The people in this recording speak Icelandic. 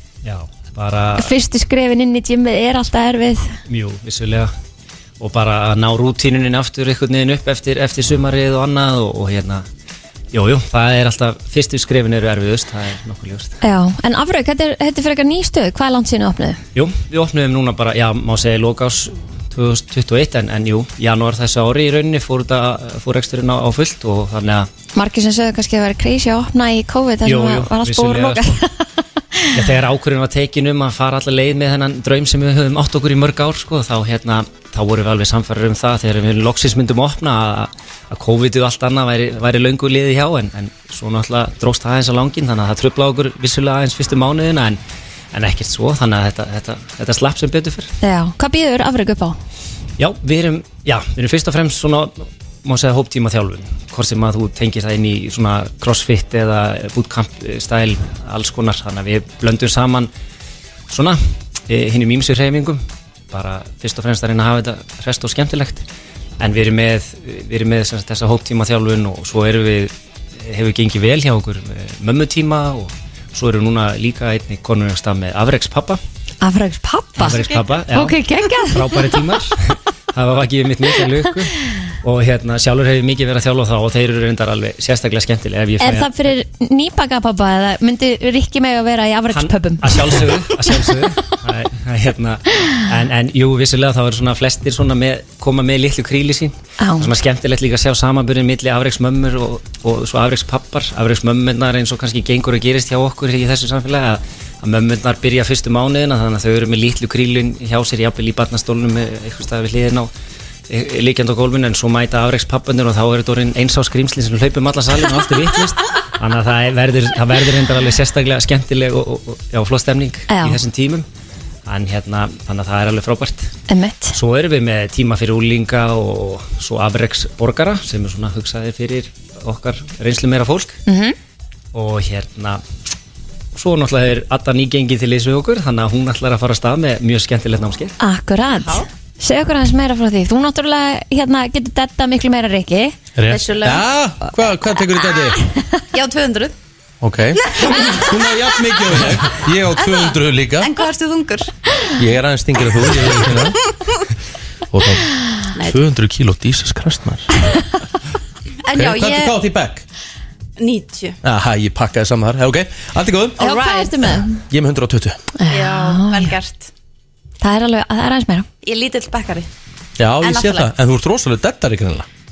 Já, bara, Fyrstu skrefin inn í gymmið er alltaf erfið jú, vissulega og bara að ná rútínunin aftur einhvern veginn upp eftir, eftir sumarið og annað og, og hérna, jú, jú, það er alltaf fyrstu skrifin eru erfiðust, það er nokkuð ljóst Já, en afraug, þetta er, þetta er fyrir eitthvað ný stöð Hvað er langt síðan opnið? Jú, við opnum núna bara, já, má segja lokás 2021, en, en jú, janúar þessu ári í rauninni fór, þetta- fór eksturinn á, á fullt og þannig að Margir sem sögðu kannski að vera crazy að opna í COVID Jú, Þannig jú, að var allt búið vissulega, sko. lokað Já, þegar ákvörðin var tekin um að fara allar leið með þennan draum sem við höfum átt okkur í mörg ár sko, þá, hérna, þá vorum við alveg samfærir um það þegar við loksins myndum opna að, að COVID og allt annað væri, væri löngu liði hjá en, en svo náttúrulega dróst það aðeins á langin þannig að það tröfla okkur vissulega aðeins fyrstu mánuðina en, en ekkert svo þannig að þetta, þetta, þetta slapp sem betur fyrr Já, hvað býður afraug upp á? Já, við erum, já, við erum fyrst og fremst svona, má segja, hóptíma þjálfun hvort sem að þú tengir það inn í svona crossfit eða bootcamp eh, stæl alls konar, þannig að við blöndum saman svona eh, hinn í mýmsu hreyfingum bara fyrst og fremst að reyna að hafa þetta rest og skemmtilegt en við erum með, við erum með sem sagt, þessa hóptíma þjálfun og svo erum við hefur gengið vel hjá okkur eh, mömmutíma og svo erum við núna líka einni konunjastaf með Afreks pappa Afraugs pappa? Afreks pappa, já Ok, geggjað frábæri tímar það var ekki mitt mikið lukku og hérna sjálfur hefur mikið verið að þjálfa þá og þeir eru reyndar alveg sérstaklega skemmtilega ef ég fæ Er það fyrir nýpaka pappa eða myndi Rikki mig að vera í Hann- afraugspöpum? að sjálfsögðu, að sjálfsögðu. Það er- það er hérna, en, en jú, vissulega þá eru svona flestir svona með, koma með litlu kríli sín Á. svona skemmtilegt líka að sjá samanbyrðin milli afreiksmömmur og, og svo afreikspappar afreiksmömmunar eins og kannski gengur og gerist hjá okkur í þessu samfélagi að, að mömmunar byrja fyrstu mánuðina þannig að þau eru með litlu krílin hjá sér jafnvel í barnastólnum eh, eitthvað staðar við hliðin á eh, liggjandi á gólfinu en svo mæta afreikspappandir og þá er þetta orðin eins á skrýmslin sem hlaupum alla salin og allt er vittlist þannig að það verður, það verður reyndar alveg sérstaklega skemmtileg og, og, og já, flott stemning Já. í þessum tímum en hérna, þannig að það er alveg frábært Emmett Svo erum við með tíma fyrir úlinga og svo afreiksborgara sem er svona hugsaði fyrir okkar reynslu meira fólk Mm. Mhm. -hmm. og hérna svo náttúrulega er Adda nýgengið til leys við okkur þannig að hún ætlar að fara af stað með mjög skemmtilegt námskeið Akkurat Segðu okkur aðeins meira frá því Þú náttúrulega hérna, getur detta miklu meira Rikki Vissulega. Já, hvað, hvað tekur þetta í? Já, 200. Ok Hún er jafn mikið um þig Ég á 200 líka En hvað erstu þungur? Ég er aðeins stingir að þú ég veit hérna. Og þá 200 kíló dísas krastnar En okay. já, Hvað er ég... kátt í bekk? 90. Aha, ég pakkaði saman þar, ok, allt í góðum Já, hvað Alright. ertu með? Ég er með 120 Já, vel gert. Það er alveg, það er aðeins meira Ég er lítill bekkari. Já, ég sé náttúrulega. það, en þú ert rosalega dettari greinlega